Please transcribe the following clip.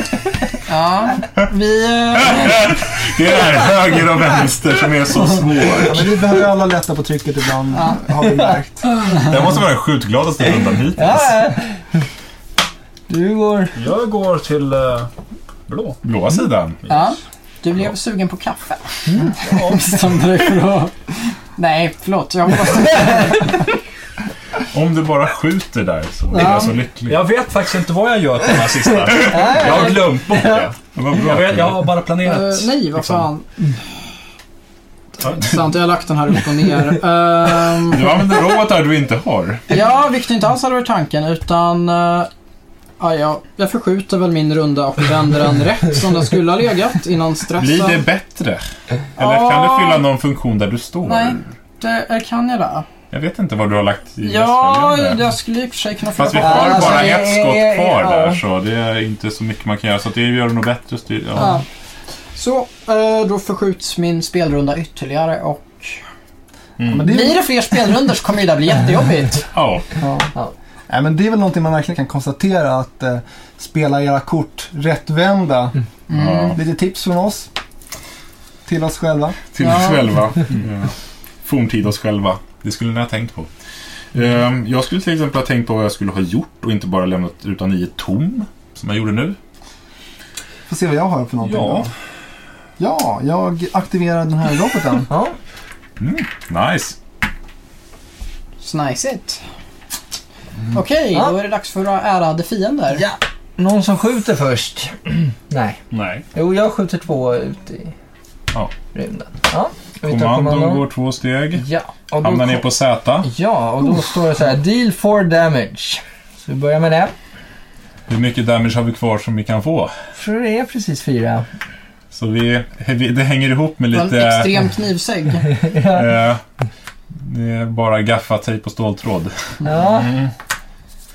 Ja, vi... eh, Det är det här höger och vänster som är så svår. Ja, men vi behöver alla lätta på trycket ibland, har vi märkt. Det här måste vara den skjutgladaste rundan hittills. Ja. Du går... Jag går till eh, blå. Blåa sidan. Ja, du blev sugen på kaffe. Mm. Ja, bestämde dig för att... Nej, förlåt. Jag hoppas Om du bara skjuter där så blir jag så lycklig. Jag vet faktiskt inte vad jag gör på den här sista. Jag har glömt bort det. Vad bra. Jag, vet, jag har bara planerat. Eh, nej, vad liksom. fan. Sant, jag har lagt den här upp och ner. Ehm, Du använder robotar du inte har. ja, vilket inte alls hade varit tanken, utan... eh, ja, jag, jag förskjuter väl min runda och vänder den rätt som den skulle ha legat innan stressen. Blir det bättre? Eller kan Ja. du fylla någon funktion där du står? Nej. Det, eh, kan jag det? Jag vet inte vad du har lagt i Ja, nästföljande. jag skulle i och för sig kunna Fast vi fråga- har Alltså, bara det ett är- skott kvar ja. där så det är inte så mycket man kan göra. Så det gör det nog bättre att styra. Ja. Ja. Så, eh, då förskjuts min spelrunda ytterligare och... Men det, är, Blir det fler spelrundor så kommer ju det där bli jättejobbigt. Ja. nej, men det är väl någonting man verkligen kan konstatera att eh, spela era kort rättvända. Mm. Mm. Ja. Lite tips från oss. Till oss själva. Till Ja. oss själva. Ja. Forntid oss själva. Det skulle ni ha tänkt på. Ehm, Jag skulle till exempel ha tänkt på vad jag skulle ha gjort och inte bara lämnat ruta 9 tom. Som jag gjorde nu. Får se vad jag har för någonting. Ja. då. ja jag aktiverar den här roboten. Ja. Nice. Snajsigt. Okej, Ja. då är det dags för våra ärade fiender. ja. Någon som skjuter först. Nej. Nej. Jo, jag skjuter två ut i Ja. rymden. Ja. Vi tar Kommando kommando. går två steg. Ja. Och då Hamnar ner på Z. Ja, och då står det så här. Deal for damage. Så vi börjar med det. Hur mycket damage har vi kvar som vi kan få? Jag tror det är precis fyra. Så vi, vi- det hänger ihop med En lite... extrem knivsägg. eh, det är bara gaffatejp och ståltråd. Ja.